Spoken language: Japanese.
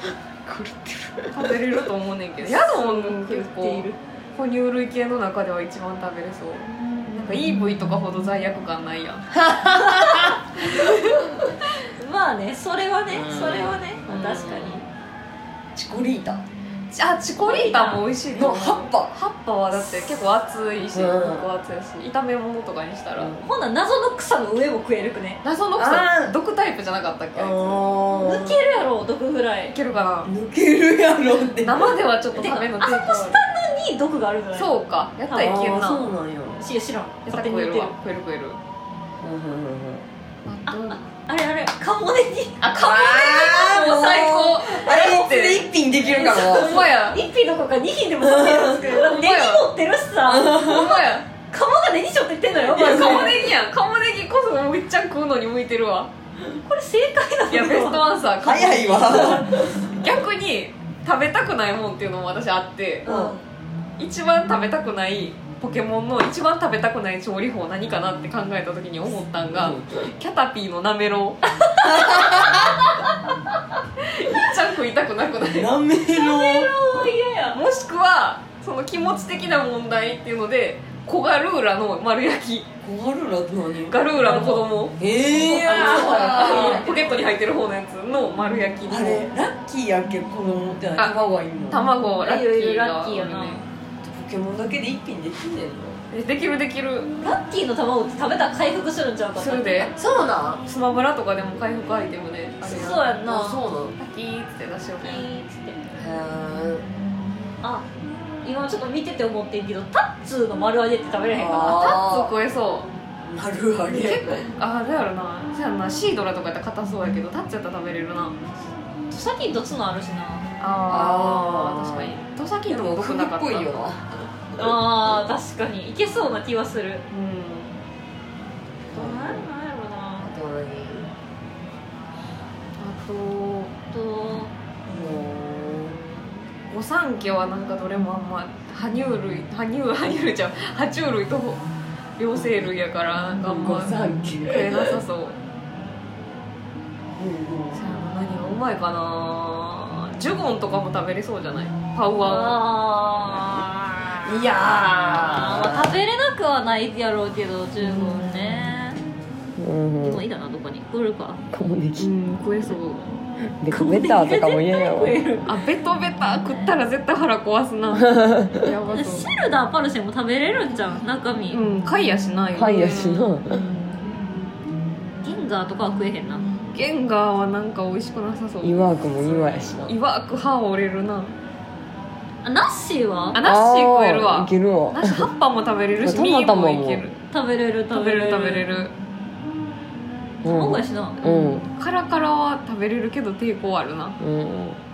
ってる食べれると思うねんけどヤドン結構哺乳類系の中では一番食べれそうなんか EV とかほど罪悪感ないやんまあねそれはねうんそれはね、まあうん確かにチコリータあチコリータも美味しいとの思う葉っぱ葉っぱはだって結構熱いしうん結構熱いし炒め物とかにしたら、うんほんなら謎の草の上も食えるくね謎のあー草毒タイプじゃなかったっけあいつ抜抜けるやろ毒フライいけるか抜けるやろってな生ではちょっと食べるの抵抗あに毒があるんじゃるないそうかやったらいけるあーそなうなんいやや知らんやった勝ら手に食え言るってるわ食える食えるうんうんうんうんあどうあれあれカモネギあカあモーもう最高あれもそれ一品できるかほんもまや一品どころか二品でも三品作るだってネギ持ってるしさ ほんまやカモがネギしょって言ってんのよいやカモこネギやんカモネギこそめっちゃ食うのに向いてるわれ正解なのいやベストアンサーカモ早い わ逆に食べたくないもんっていうのも私あってうん一番食べたくないポケモンの一番食べたくない調理法何かなって考えた時に思ったんが、キャタピーのなめろういっちゃん食いたくなくないなめろうんいやいやもしくはその気持ち的な問題っていうのでコガルーラの丸焼きコアルラって何ガルーラの子供ええああのポケットに入ってる方のやつの丸焼きあれラッキーやっけ子供ってないあ卵がいんの卵ラッキいろいーろがラッキーやなポケモンだけで一品できんねんのえできるできるラッキーの卵って食べたら回復するんちゃうかなするでそうなんスマブラとかでも回復アイテムねあれそうやんなあそうラッキーっつって出しようピねーっつってなんへあ今ちょっと見てて思ってんけどタッツーの丸揚げって食べれへんかタあーッツ超えそうえ丸揚げ結構ああだやろなそやんなシードラとかやったら硬そうやけど立っちゃったら食べれるななサキンとツノあるしなああー確かに土佐金でともも毒ふぐなっかったぽいよなあ確かにいけそうな気はするどうなんやろあなと何あともとう御三家はなんかどれもあんま哺乳類哺乳 哺乳類じゃん爬虫類と両生類やからなんかあんまご食三家えなさそうじゃあ何がうまいかなジュゴンとかも食べれそうじゃないパウアーあーいやーまあ食べれなくはないやろうけど十分ねうんでもいいかなどこに来るかカモネギん食えそうベトベターとかも嫌やわあベトベタ食ったら絶対腹壊すな やばそシェルダーパルシェも食べれるんじゃん中身、ううん貝やしない貝やしなギンガーとかは食えへんなゲンガーはなんか美味しくなさそうイワークもイワやしないわく歯折れるなあナッシーはあナッシー食えるあーわいけるナわッシー葉っぱも食べれるしトミマートももいける食べれる食べれる食べれる卵やしな、うんカラカラは食べれるけど抵抗あるなうん